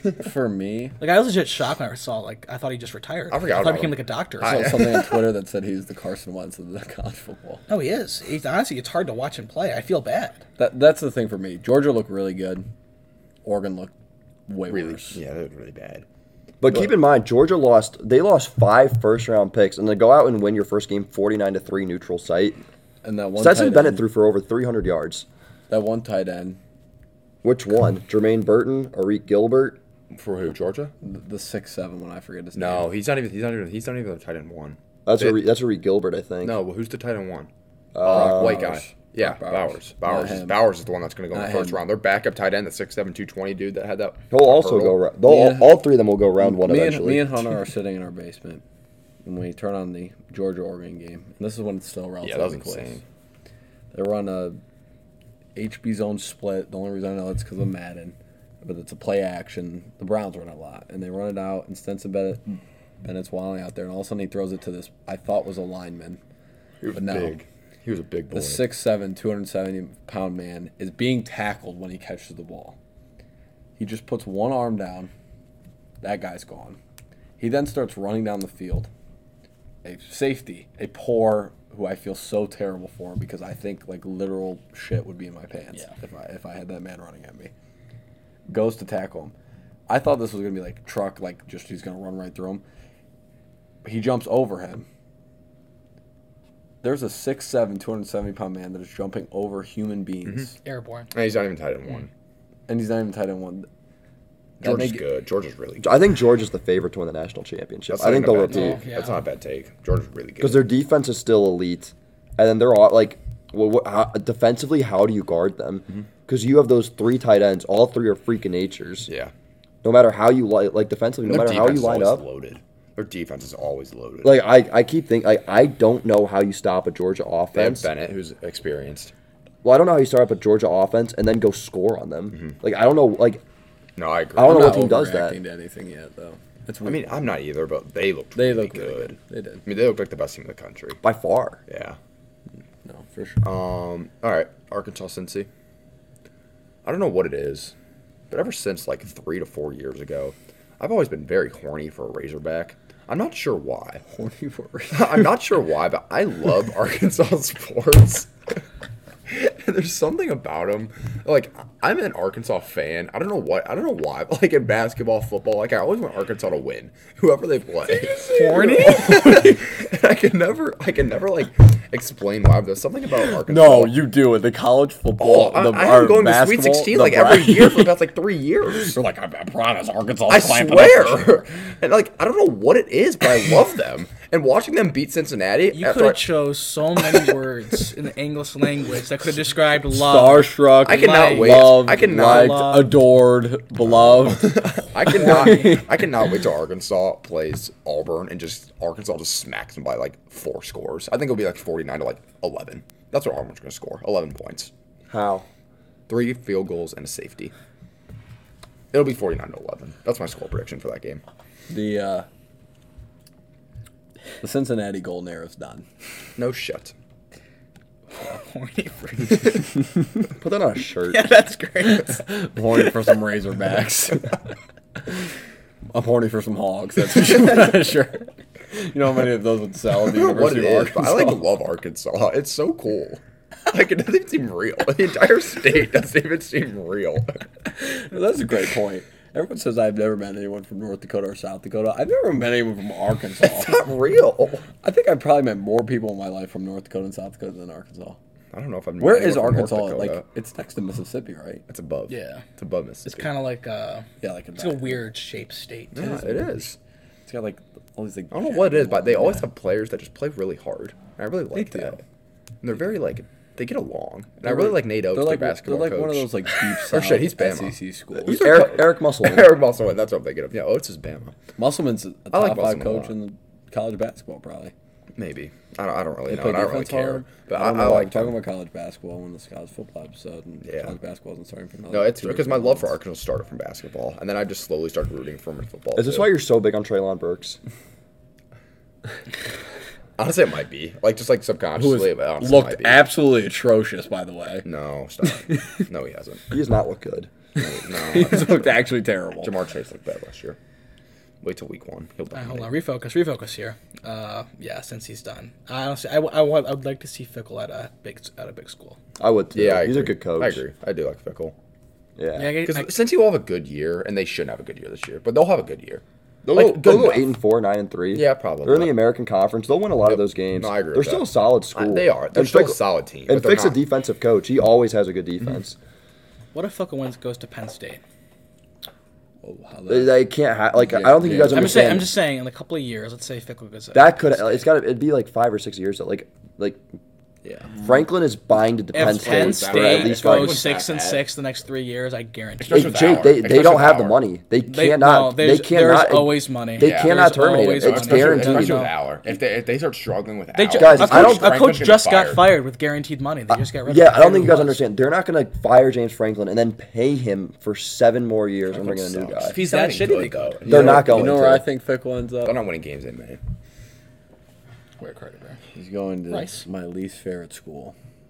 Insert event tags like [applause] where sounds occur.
For me, Like I was legit shocked when I saw. Like I thought he just retired. I I forgot thought about he became him. like a doctor. or I- I [laughs] something. saw something on Twitter that said he's the Carson Wentz of the [laughs] college football. no, he is. He's honestly, it's hard to watch him play. I feel bad. That that's the thing for me. Georgia looked really good. Oregon looked way Really? worse. Yeah, that was really bad. But keep in mind, Georgia lost. They lost five first round picks, and to go out and win your first game, forty nine to three, neutral site. And that one Stetson tight Bennett end, threw for over three hundred yards. that one tight end, Which one? Jermaine Burton, Arik Gilbert. For who? Georgia? th- the six seven one I forget his name. No, he's not even. He's not even. He's not even the tight end one. That's It- Arik, that's Arik Gilbert, I think. Uh, No, well, who's the tight end one? Brock White guy. Bowers. Yeah, Brock Bowers. Bowers. Bowers. Not Is, him. Bowers is the one that's going to go in Not the first him. round. Their backup tight end, the 6'7", 220 dude that had that. He'll also hurdle. go. Ra- they'll Me all, and- all three of them will go round one me and, eventually. me and [laughs] Hunter are sitting in our basement, and we turn on the Georgia Oregon game. And this is when it's still relatively Yeah, that was close. insane. They were on a HB zone split. The only reason I know it's because of Madden, but it's a play action. The Browns run it a lot, and they run it out. And Stenson Bennett, Bennett's wilding out there, and all of a sudden he throws it to this I thought was a lineman. He was But no. big. He was a big boy. The 6'7", 270 pound man is being tackled when he catches the ball. He just puts one arm down. That guy's gone. He then starts running down the field. A safety, a poor who I feel so terrible for because I think like literal shit would be in my pants Yeah. if I if I had that man running at me. Goes to tackle him. I thought this was gonna be like truck, like just he's gonna run right through him. He jumps over him. There's a 6'7", 270 pound man that is jumping over human beings, Airborne. And he's not even tight end one. and he's not even tight end one. That Georgia's make- good. Georgia's really good. I think Georgia's the favorite to win the national championship. I think not they'll even a bad repeat. take. Oh, Yeah. That's not a bad take. Georgia's really good. because their defense is still elite, and then they're all like, well, what, how, defensively, how do you guard Mm-hmm. them? Because you have those three tight ends, all three are freaking natures. yeah. No matter how you li- like defensively, no Their matter how defense you is line always up, loaded. Their defense is always loaded. like I, I keep thinking, like I don't know how you stop a Georgia they have offense. Bennett, who's experienced. Well, I don't know how you start up a Georgia offense and then go score on them. Mm-hmm. Like I don't know, like No, I agree. I don't know I'm what not team does that. overreacting To anything yet though? That's I weird. mean, I'm not either, but they looked they really look really good. good. They did. I mean, they looked like the best team in the country. by far. Yeah. No, for sure. [laughs] Um. All right, Arkansas Cincy. I don't know what it is, but ever since like three to four years ago, I've always been very horny for a Razorback. I'm not sure why. Horny for [laughs] I'm not sure why, but I love [laughs] Arkansas sports. [laughs] And There's something about them. Like I'm an Arkansas fan. I don't know what. I don't know why. But like in basketball, football, like I always want Arkansas to win, [laughs] whoever they play. Horny? And [laughs] I can never. I can never like explain why. but There's something about Arkansas. No, you do it. The college football, Oh, I, the I have or been going to Sweet basketball, 16 the like every [laughs] Browns. [laughs] year for the past like three years. You're [laughs] like, I, I promise, Arkansas. I swear. [laughs] And like, I don't know what it is, but I love them. And watching them beat Cincinnati, You after could I- have chose so many [laughs] words in the English language that could have described love. Starstruck, I cannot loved, wait. I cannot- liked, adored, beloved. I cannot, I cannot wait till Arkansas plays Auburn and just Arkansas just smacks them by like four scores. I think it'll be like 49 to like 11. That's what Auburn's going to score 11 points, How? three field goals, and a safety. It'll be 49 to 11. That's my score prediction for that game. [laughs] the uh, the Cincinnati Golden Era is done. No shit. [laughs] Horny. Put that on a shirt. yeah, that's great. [laughs] I'm horny for some Razorbacks. [laughs] I'm horny for some Hogs. That's for sure. sure. You know how many of those would sell at [laughs] the I don't know what University it of is, but Arkansas? I like love Arkansas. It's so cool. Like it doesn't even seem real. The entire state doesn't even seem real. [laughs] That's a great point. Everyone says I've never met anyone from North Dakota or South Dakota. I've never met anyone from [laughs] It's Arkansas. not real. I think I've probably met more people in my life from North Dakota and South Dakota than Arkansas. I don't know if I'm. Where is Arkansas? Like, it's next to Mississippi, right? it's above. Yeah. it's above It's Mississippi. kind of like a, Yeah, like in it's like a that- weird shaped state. Yeah, it is. It's got like all these like. I don't know what it is, but they always have players that just play really hard. And I really like do. that. And they're very like they get along. And I really like Nate Oates, They're their like basketball They're like coach. one of those [laughs] like deep Or south shit, he's Bama. SEC schools. Who's their Eric coach? Eric [laughs] Musselman. Eric Musselman. That's what I'm thinking of. Yeah, Oates is Bama. Musselman's a top like five Musselman a coach lot. in college basketball, probably. Maybe. I don't, I don't really They know. play and I don't really defense care. hard. But I, I, don't know. I like like talking about college basketball in the Scottish football episode, and Yeah. college basketball isn't starting for another. No, it's two or because my three love for months. Arkansas started from basketball, and then I just slowly started rooting for him in football. Is this too. why you're so big on Traylon Burks? Honestly, it might be like just like Who subconsciously, but has honestly, it might looked be. absolutely atrocious, by the way. [laughs] no, stop. no, he hasn't. He does not look good. [laughs] No, He's looked actually terrible. Jamar Chase looked bad last year. Wait till week one. He'll All right, dominate. hold on, refocus, refocus here. Uh, yeah, since he's done, I honestly, I, w- I, w- I would like to see Fickle at a big at a big school. I would. Too. Yeah, I he's agree. a good coach. I agree. I do like Fickle. Yeah, Yeah, I, get- I, Because since he will have a good year, and they should have a good year this year, but they'll have a good year. they'll, Like, go, they'll go enough. eight and four, nine and three. Yeah, probably. They're in the American Conference. They'll win a lot of those games. No, I agree They're with still that. a solid school. Uh, they are. They're And still a Fick's- solid team, And but they're fix a not. Mm-hmm. defensive coach. He always has a good defense. what if Fickle wins goes to Penn State? Oh, how They, that- they can't ha- like. I Yeah, don't think you yeah. guys I'm I'm just understand. saying. I'm just saying. In a couple of years, let's say Fickle goes. that could. It's got. to It'd be like five or six years. That like like yeah. Franklin is binded to Penn If State, Penn for State at least five. goes six and bad. six the next three years, I guarantee. Hey, Especially with Jake, Howard. they, they Especially don't with have the Howard. money. They They- no, cannot. they there's- cannot. There's always money. They Yeah. cannot There's terminate always it. It's money. guaranteed. Especially No. with Aller. If they, if they start struggling with They Aller, ju- Guys, a I don't- coach, a Franklin's coach gonna just get got fired. fired with guaranteed money. They just got rid of Yeah, him. I don't think you guys Everyone was. understand. They're not going to fire James Franklin and then pay him for seven more years and bring in a new Sucks. guy. If he's that They're not shitty, even they go. They're not You going know to. where I think Fick ends up? They're not winning games in May. Where credit, man. He's going to Rice. my least favorite school,